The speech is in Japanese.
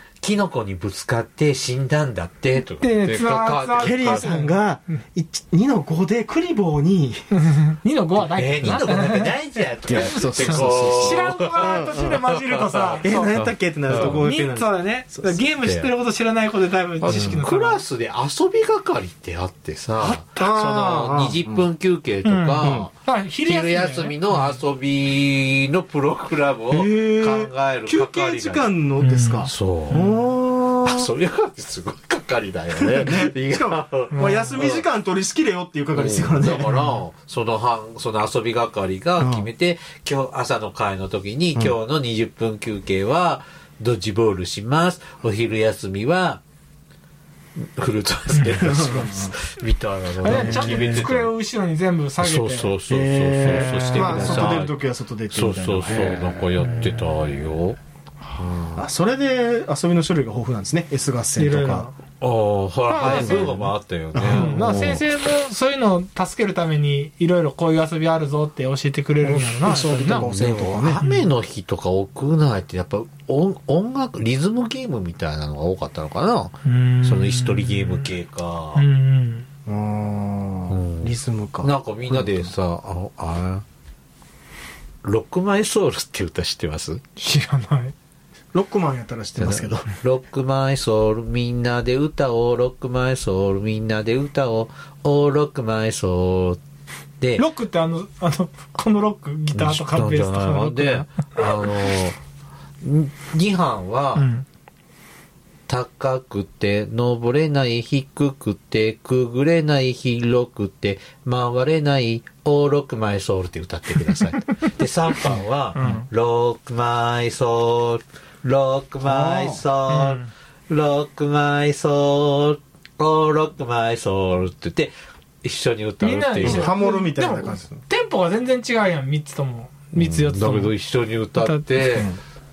キノコにぶつかって死んだんだって、とか言って。でツアーかかツアケリーさんが、一2の5でクリボーに、 2の5はないえー、2の子なんてないじゃんとか言ってそうそうそうこう 知らん子が年で混じるとさえ、そう何やったっけってなると、こうやっミてなンるそうだねそうそうゲーム知ってること知らない子でだいぶ知識のク差がラスで遊び係ってあってさ、そのあー20分休憩とか、うんうん昼休みだよ昼ね休みの遊びのプログラムを考える係がいる休憩時間のですか。そう。おー遊び係ってすごい係だよね。意し外かも、もう休み時間取り仕切れよっていう係ですからだかね。ら、その班、その遊び係が決めて、今日朝の会の時に、今日の20分休憩は、ドッジボールします。お昼休みは、フルーツバスケットします。みたいなあれのちゃんとた机を後ろに全部下げてそうそうそうそうそう、えそうーしてくまあ、だ外出さるい。ときは外出てそみうたいな。そうそう、へーなんかやってたよ。あ、それで遊びの種類が豊富なんですね。S 合戦いろいとろか。ああ、ほら、まあ配分が回ったよね。うんまあ先生もそういうのを助けるためにいろいろこういう遊びあるぞって教えてくれるんやろな。そうやっぱりそうなそうでも雨の日とか屋内ってやっぱ音音楽リズムゲームみたいなのが多かったのかなうんその石取りゲーム系かうんううん。ーうんん。リズムか。なんかみんなでさあのあれロックマイソウルって歌知ってます知らない。ロックマンやったら知ってますけど。ロックマイソウルみんなで歌おうロックマイソウルみんなで歌おうおーロックマイソウルでロックってあの、あの、このロック、ギターとかベースとかのロックでだあなの2班は、うん。高くて、登れない、低くて、くぐれない、広くて、回れない、お六枚ソウルって歌ってくだ さい。で、3番は、六枚ソウル、六枚ソウル、六枚ソウル、お六枚ソウルって言って、一緒に歌うってみんないうで。ハモるみたいな感じでもテンポが全然違うやん3つとも3つ4つとだけも、ど一緒に歌って、